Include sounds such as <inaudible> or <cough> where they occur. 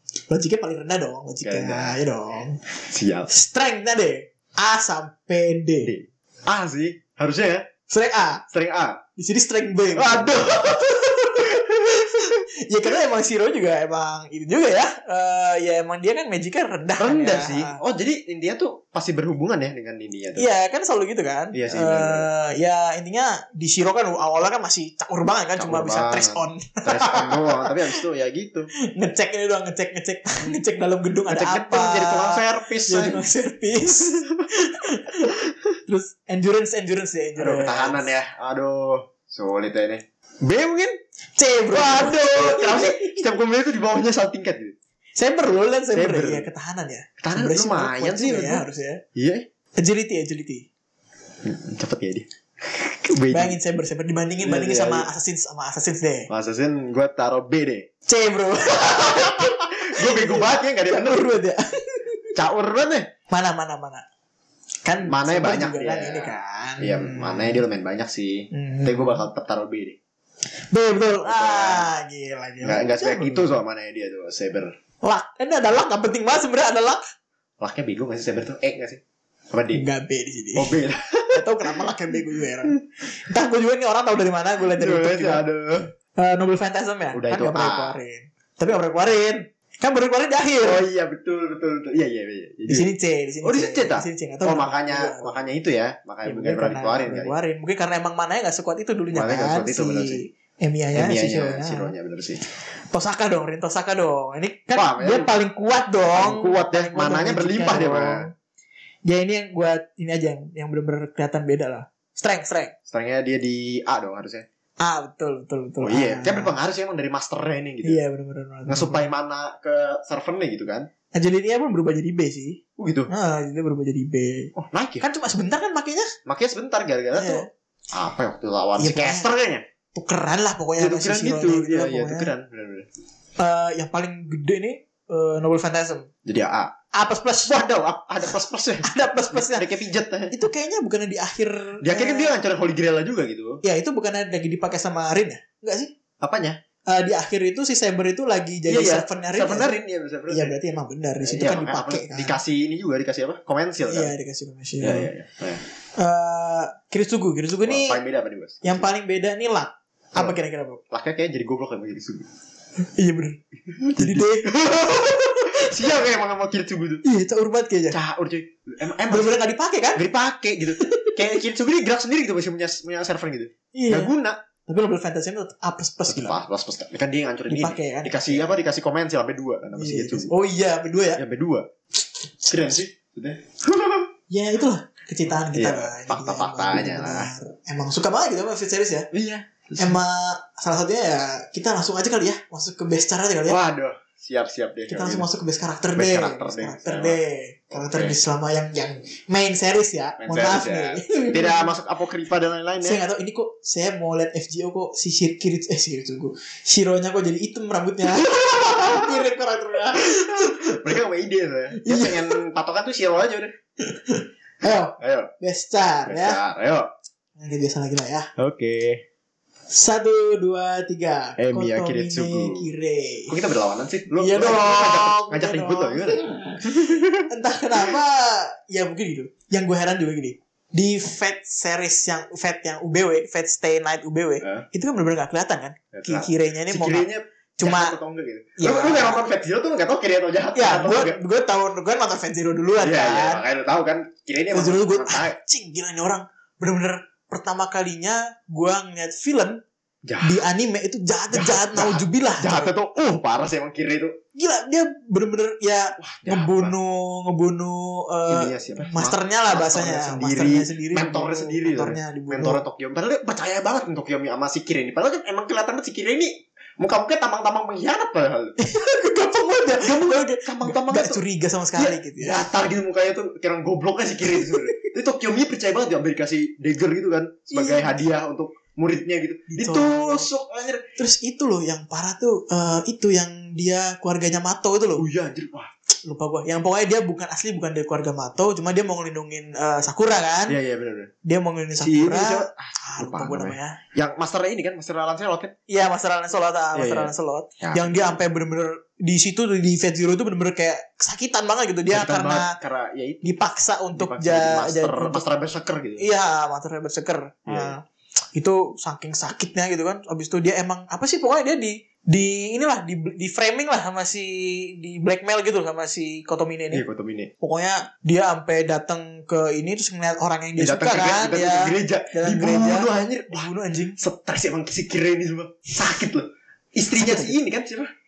logiknya paling rendah dong Rendah. logiknya ya dong Siap. strength deh A sampai D. D. A sih. Harusnya ya. Strength A. String A. Di sini strength B. Waduh. ya karena emang Shiro juga emang ini juga ya. Eh, ya emang dia kan magicnya rendah. kan Rendah ya. sih. Oh, jadi intinya tuh pasti berhubungan ya dengan intinya tuh. Iya kan selalu gitu kan. Iya sih, Eh, benar-benar. ya intinya di Shiro kan awalnya kan masih cakur banget kan cuma Cakur bisa banget. trace on, <laughs> Respon doang. kan, Tapi abis itu ya gitu. ngecek ini doang ngecek ngecek <laughs> ngecek dalam gedung ada Ngecek-ngecek apa. jadi <laughs> tukang servis. jadi tukang servis. <laughs> Terus endurance endurance ya endurance. Aduh, ketahanan ya. Aduh, sulit ya ini. B mungkin? C bro. Waduh, kenapa sih? Setiap gue milih tuh di bawahnya satu tingkat gitu. Saber lo liat saber, Saber. ya ketahanan ya. Ketahanan Sebenarnya lumayan kuat sih. juga ya menurut harusnya. gua. Iya. Agility agility. Hmm, Cepet ya dia. Bayangin saber saber dibandingin Iya, bandingin iya, sama iya. assassins sama assassins deh. Assassin gue taruh B deh. C <laughs> bro. Gue bego banget ya, gak ada yang bener. Menurut ya. Caur banget ya. Mana mana mana. Kan Mananya saber banyak juga dia. kan ini kan. Iya, mana dia lumayan banyak sih. Hmm. Tapi gue bakal tetap taruh B deh. Betul betul. Ah gila gila. Gak, gak Iya, sebaik itu soal mana dia tuh, Saber. Luck. Ini ada luck gak penting banget sebenarnya ada luck. Laknya bego gak sih Saber tuh? E gak sih? Apa D? Enggak B di sini. <laughs> Oh B lah. Gak tau kenapa luck yang B gue juga heran. Entah gue juga nih orang tau dari mana gue liat dari YouTube juga. Aduh. Eh, Nobel Phantasm Iya, ya? Udah kan itu Ah. gak A. pernah dikeluarin. Tapi gak pernah dikeluarin. Kan baru dikeluarin di akhir. Oh iya betul betul betul. Iya iya iya. di sini C di sini Oh, di sini C, tak? di sini C nggak tahu Oh kenapa. makanya Iya. makanya itu ya Ya, makanya bukan mungkin pernah karena dikeluarin nggak kali. dikeluarin. mungkin karena emang mananya nggak sekuat itu dulunya Mananya nggak kan sekuat itu, bener sih. si Emiya ya si Shiro Emianya, Shironya bener sih. Tosaka dong Rin Tosaka dong ini kan Wah, dia memang. paling kuat dong Paling kuat ya, dong, mananya magic-nya berlimpah dia, dong. Pak. ya ini yang gua ini aja yang yang benar-benar kelihatan beda lah strength strength Setengahnya dia di A dong harusnya. ah betul betul betul Oh Ah. iya, kan berpengaruh sih emang dari masternya ini gitu. iya benar-benar Ngesuplai mana ke servernya gitu kan. agility-nya pun berubah jadi B sih Oh gitu. ah itu berubah jadi B Oh naik ya. kan cuma sebentar kan makanya Makanya sebentar gara-gara Iya. tuh apa ya waktu lawan Iya, si Caster kayaknya. tukeran lah pokoknya Iya sama si tukeran Shiro gitu. nih, Iya lah iya pokoknya. tukeran. Bener-bener. Eh, yang paling gede nih eh, Noble Phantasm Jadi A. A plus plus Waduh, a- ada <laughs> plus-plusnya. <laughs> ada plus plusnya Ada kayak pijat. ya. itu kayaknya bukannya di akhir Di akhir kan eh, dia ngancurin Holy Grail juga gitu. ya itu bukannya lagi dipakai sama Rin ya enggak sih Apanya? Eh, di akhir itu si Saber itu lagi jadi Iya, iya. servantnya Rin ya? Servernya Rin ya servernya. iya berarti emang benar di situ Iya, kan makanya dipakai apa, kan Dikasih ini juga dikasih apa? Komensil kan. iya dikasih komisi Iya iya iya. Nah, Eh, Kiritsugu Kiritsugu nih paling beda apa nih, Bos? yang paling beda nih luck apa Hmm. kira-kira bro? Laki kayaknya jadi goblok sama jadi sugu. Iya bener Jadi D <laughs> Siap ya emang mau kiri sugu tuh. Iya caur banget kayaknya Caur cuy. Emang emang Bener-bener gak dipakai kan? gak dipakai gitu. Kayak kiri sugu dia gerak sendiri gitu masih punya punya server gitu. Gak Iya guna. Tapi Noble Phantasy itu A plus plus Pas gila pas pas pas. Kan dia yang ngancurin ini. Dipakai kan? Dikasih apa? Dikasih komen sih sampai dua kan sama si Iya, kiri sugu. Oh iya berdua ya Sampai dua. Keren sih. <laughs> Udah. ya itulah kecintaan kita Iya, lah Ini fakta-faktanya kita emang lah. benar-benar. emang suka banget gitu sama Fit Series ya Iya. emang salah satunya ya kita langsung aja kali ya masuk ke best cara aja kali ya Waduh. Siap siap deh. kita langsung masuk ke best karakter Best deh iya, karakter best deh, karakter sama. deh karakter Oke. di selama yang yang main series ya Main mohon series maaf ya. nih <laughs> Tidak masuk apokrifa dan lain-lain saya ya. nggak tahu ini kok saya mau lihat FGO kok si Shir Kirit eh Shir tunggu Shironya kok jadi hitam <laughs> rambutnya mirip karakternya Mereka gak ide saya. Dia Iya. pengen patokan tuh Shiro aja udah. ayo Ayo. best char Besar. ya Ayo. nanti biasa lagi lah ya Oke. satu dua tiga Emiya Kotomine Kiritsugu. Kire Kok Oh, kita berlawanan sih? Lu Iya lu dong, ngajak, ngajak iya <laughs> ribut Ya, dong. loh gimana? entah kenapa ya mungkin gitu yang gue heran juga gini di Fat series yang Fat yang UBW, Fat Stay Night UBW, Heeh. itu kan benar-benar nggak kelihatan kan? Ya, Ki- terang. Kirenya ini Si mau kirinya cuma jahat atau enggak gitu. Iya. Lu lu yang nonton Fat Zero tuh lu nggak tahu kiri atau jahat. ya atau gue enggak. gue tahun gue nonton Fat Zero duluan Iya, iya, kan. makanya lu tahu kan kirinya Fat Zero gue jahat. cing gila nih orang bener-bener pertama kalinya gue ngeliat film Jahat. di anime itu jahat Jahat, jahat naujubilah Jahatnya tuh uh parah sih emang kiri itu. gila dia bener-bener ya Wah, jahat ngebunuh ngebunuh banget. eh, Ininya siapa? masternya lah Iya, Masternya bahasanya sendiri, masternya sendiri mentornya sendiri ya. lah. mentornya dibunuh mentornya Tokyo. Padahal dia percaya banget nih Tokyo sama si Kira ini. Padahal kan emang kelihatan banget si Kira ini muka-muka tamang-tamang pengkhianat <laughs> padahal. gampang banget ya gampang banget Tamang-tamang gak tuh curiga sama sekali gitu ya datar gitu mukanya tuh kira gobloknya si Kira itu. Itu Tokyo ini percaya banget ya dia ambil kasih dagger gitu kan sebagai Iya. hadiah untuk muridnya gitu. Ditusuk anjir. terus itu loh yang parah tuh eh, itu yang dia keluarganya Mato itu loh Oh iya anjir. Wah. lupa gua yang pokoknya dia bukan asli bukan dari keluarga Mato cuma dia mau ngelindungin eh, Sakura kan Iya iya benar benar. dia mau ngelindungin Si ini Sakura siapa? ah, lupa lupa gua namanya. namanya yang masternya ini kan master Lancelot kan. Iya Mas Ralan Solot, ah, Mas Iya, iya. Ralan Solot. Ya. Yang dia sampai bener-bener di situ tuh, di Fate Zero itu bener-bener kayak kesakitan banget gitu dia Kesakitan karena banget, karena ya itu dipaksa untuk dipakai ja, jadi ja- master untuk- master berserker gitu. iya masternya berseker. Iya. Nah, itu saking sakitnya gitu kan. Abis itu dia emang apa sih pokoknya dia di di inilah di, di framing lah sama si di blackmail gitu sama si Kotomine ini. Iya, Kotom ini. Pokoknya dia sampai datang ke ini terus ngeliat orang yang dia, Dia suka datang ke gereja, kan, datang ya ke gereja, Jalan dibunuh anjir. Wah, dibunuh anjing. stres emang si Kira ini semua sakit loh istrinya Sakit. si ini kan siapa